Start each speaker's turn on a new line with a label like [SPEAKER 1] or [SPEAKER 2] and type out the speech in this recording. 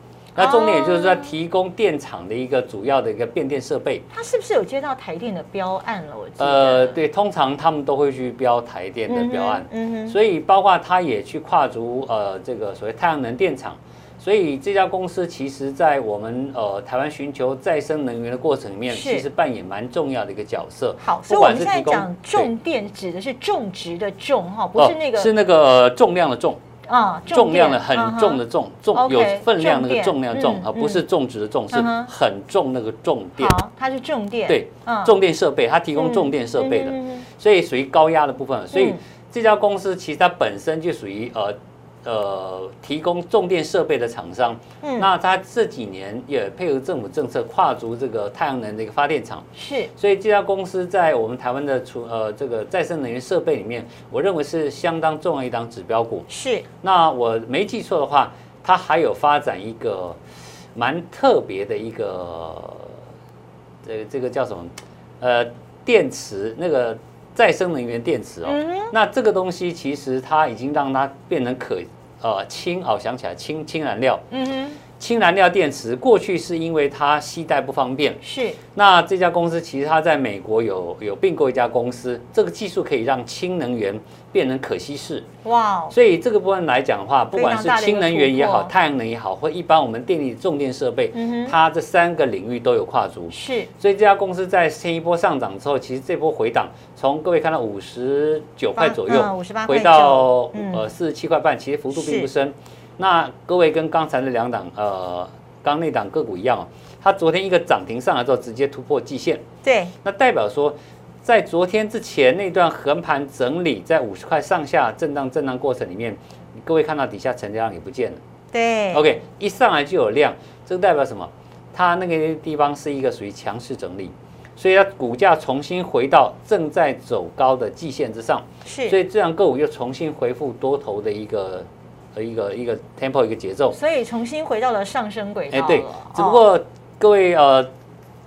[SPEAKER 1] 那重点就是在
[SPEAKER 2] 哦
[SPEAKER 1] 提供电厂的一个主要的一个变电设备，
[SPEAKER 2] 它是不是有接到台电的标案了？我记得
[SPEAKER 1] 呃，对，通常他们都会去标台电的标案，
[SPEAKER 2] 啊嗯哼，嗯哼
[SPEAKER 1] 所以包括它也去跨足呃这个所谓太阳能电厂，所以这家公司其实在我们呃台湾寻求再生能源的过程里面，
[SPEAKER 2] 是
[SPEAKER 1] 其实扮演蛮重要的一个角色。
[SPEAKER 2] 好，所
[SPEAKER 1] 不
[SPEAKER 2] 以我
[SPEAKER 1] 管
[SPEAKER 2] 们
[SPEAKER 1] 是
[SPEAKER 2] 现在
[SPEAKER 1] 提供
[SPEAKER 2] 讲
[SPEAKER 1] 对
[SPEAKER 2] 重电指的是种植的种哈，不
[SPEAKER 1] 哦
[SPEAKER 2] 是那个
[SPEAKER 1] 是那个重量的重，
[SPEAKER 2] 啊
[SPEAKER 1] 重量的
[SPEAKER 2] 电
[SPEAKER 1] 很
[SPEAKER 2] 嗯哼
[SPEAKER 1] 重的重，重
[SPEAKER 2] OK，
[SPEAKER 1] 有分量那
[SPEAKER 2] 重
[SPEAKER 1] 个
[SPEAKER 2] 电
[SPEAKER 1] 重量的重
[SPEAKER 2] 嗯
[SPEAKER 1] 啊，不是种植的重，是
[SPEAKER 2] 嗯哼
[SPEAKER 1] 很重那个重电。
[SPEAKER 2] 好，它是重电
[SPEAKER 1] 对，
[SPEAKER 2] 嗯
[SPEAKER 1] 重电设备，它提供重电设备的。所以属于高压的部分。所以
[SPEAKER 2] 嗯
[SPEAKER 1] 这家公司其实它本身就属于呃呃提供重电设备的厂商。
[SPEAKER 2] 嗯
[SPEAKER 1] 那它这几年也配合政府政策，跨足这个太阳能的一个发电厂。
[SPEAKER 2] 是
[SPEAKER 1] 所以这家公司在我们台湾的除呃这个再生能源设备里面，我认为是相当重要一档指标股。
[SPEAKER 2] 是
[SPEAKER 1] 那我没记错的话，它还有发展一个蛮特别的一个，这个这个叫什么？呃，电池那个再生能源电池哦。
[SPEAKER 2] 嗯哼
[SPEAKER 1] 那这个东西其实它已经让它变成可呃氢哦，想起来氢氢燃料，
[SPEAKER 2] 嗯哼
[SPEAKER 1] 氢燃料电池过去是因为它携带不方便，
[SPEAKER 2] 是
[SPEAKER 1] 那这家公司其实它在美国有有并购一家公司，这个技术可以让氢能源变成可稀释。
[SPEAKER 2] 哇哦，
[SPEAKER 1] 所以这个部分来讲的话，不管是氢能源也
[SPEAKER 2] 非常大的一个突
[SPEAKER 1] 好，
[SPEAKER 2] 破
[SPEAKER 1] 太阳能也好，或一般我们电力重电设备
[SPEAKER 2] 嗯哼，
[SPEAKER 1] 它这三个领域都有跨足。
[SPEAKER 2] 是
[SPEAKER 1] 所以这家公司在前一波上涨之后，其实这波回档，从各位看到五十九块左右，
[SPEAKER 2] 五十八
[SPEAKER 1] 回到
[SPEAKER 2] 嗯
[SPEAKER 1] 呃四十七块半，其实幅度并
[SPEAKER 2] 是
[SPEAKER 1] 不深。那各位跟刚才的两档呃，刚那档个股一样哦，它昨天一个涨停上来之后，直接突破季线，
[SPEAKER 2] 对
[SPEAKER 1] 那代表说，在昨天之前那段横盘整理，在五十块上下震荡震荡过程里面，各位看到底下成交量也不见了。
[SPEAKER 2] 对
[SPEAKER 1] OK，一上来就有量，这个代表什么？它那个地方是一个属于强势整理，所以它股价重新回到正在走高的季线之上，
[SPEAKER 2] 是，
[SPEAKER 1] 所以这样个股又重新恢复多头的一个呃一个一个 tempo 一个节奏。
[SPEAKER 2] 所以重新回到了上升轨道
[SPEAKER 1] 哎，
[SPEAKER 2] 了。
[SPEAKER 1] 对，只不
[SPEAKER 2] 哦
[SPEAKER 1] 过各位呃，